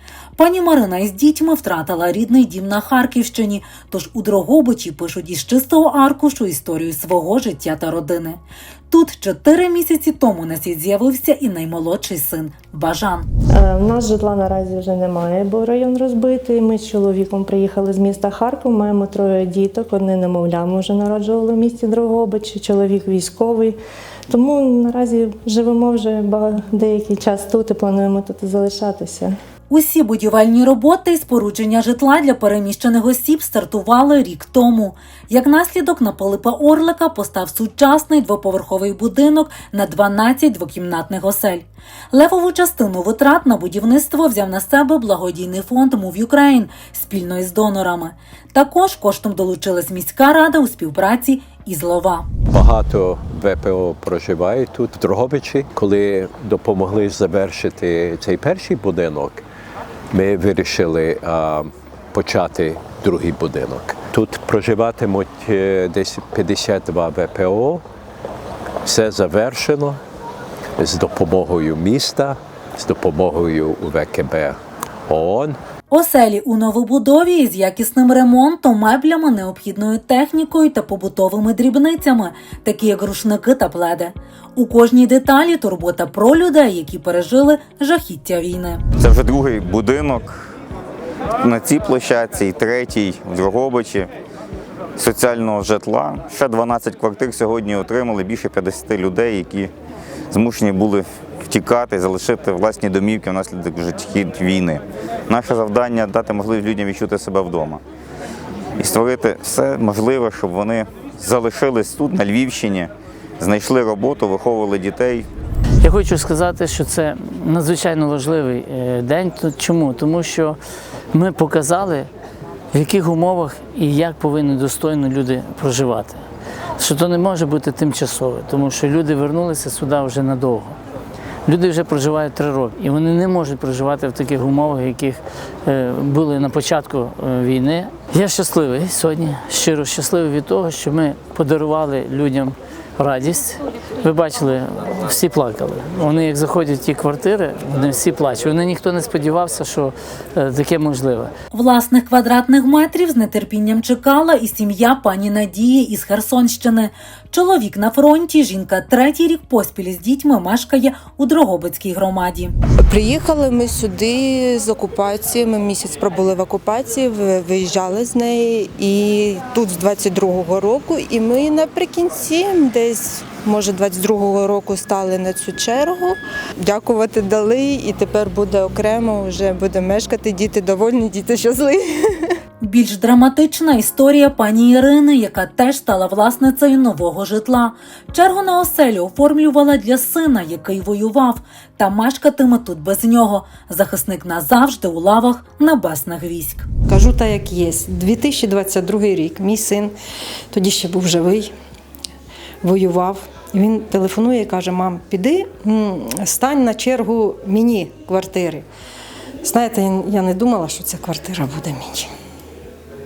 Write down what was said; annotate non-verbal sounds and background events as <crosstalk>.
Пані Марина із дітьми втратила рідний дім на Харківщині, тож у Дрогобичі пишуть із чистого аркушу історію свого життя та родини. Тут чотири місяці тому на світ з'явився і наймолодший син Бажан. Е, У нас житла наразі вже немає, бо район розбитий. Ми з чоловіком приїхали з міста Харків, маємо троє діток, одне немовля ми вже народжували в місті Дрогобичі, чоловік військовий. Тому наразі живемо вже деякий час тут і плануємо тут залишатися. Усі будівельні роботи і спорудження житла для переміщених осіб стартували рік тому. Як наслідок на Пилипа Орлика постав сучасний двоповерховий будинок на 12 двокімнатних осель. Левову частину витрат на будівництво взяв на себе благодійний фонд Move Ukraine спільно із донорами. Також коштом долучилась міська рада у співпраці із Лова. Багато ВПО проживає тут, в Дрогобичі. Коли допомогли завершити цей перший будинок, ми вирішили почати другий будинок. Тут проживатимуть е, десь 52 ВПО. Все завершено з допомогою міста, з допомогою ВКБ ООН. Оселі у новобудові із якісним ремонтом, меблями, необхідною технікою та побутовими дрібницями, такі як рушники та пледи. У кожній деталі турбота про людей, які пережили жахіття війни. Це вже другий будинок на цій площадці, і третій в Дрогобичі соціального житла. Ще 12 квартир сьогодні отримали більше 50 людей, які змушені були втікати, залишити власні домівки внаслідок життя війни. Наше завдання дати можливість людям відчути себе вдома і створити все можливе, щоб вони залишились тут, на Львівщині, знайшли роботу, виховували дітей, Я хочу сказати, що це надзвичайно важливий е, день. Чому? Тому що ми показали, в яких умовах і як повинні достойно люди проживати. Що то не може бути тимчасове, тому що люди вернулися сюди вже надовго. Люди вже проживають три роки, і вони не можуть проживати в таких умовах, яких е, були на початку е, війни. Я щасливий сьогодні, щиро щасливий від того, що ми подарували людям радість. Ви бачили, всі плакали. Вони як заходять в ті квартири, вони всі плачуть. Вони ніхто не сподівався, що е, таке можливе. Власних квадратних метрів з нетерпінням чекала і сім'я пані Надії із Херсонщини. Чоловік на фронті, жінка третій рік поспіль з дітьми мешкає у Дрогобицькій громаді. Приїхали ми сюди з окупації. Ми місяць пробули в окупації, виїжджали з неї і тут з 22-го року. І ми наприкінці, десь може 22-го року, стали на цю чергу. Дякувати дали, і тепер буде окремо. Вже буде мешкати. Діти довольні, діти щасливі. <laughs> Більш драматична історія пані Ірини, яка теж стала власницею нового житла. Чергу на оселю оформлювала для сина, який воював, та мешкатиме тут без нього. Захисник назавжди у лавах небесних військ. Кажу так, як є. 2022 рік мій син тоді ще був живий, воював. Він телефонує і каже: мам, піди, стань на чергу мені квартири. Знаєте, я- не думала, що ця квартира буде мені.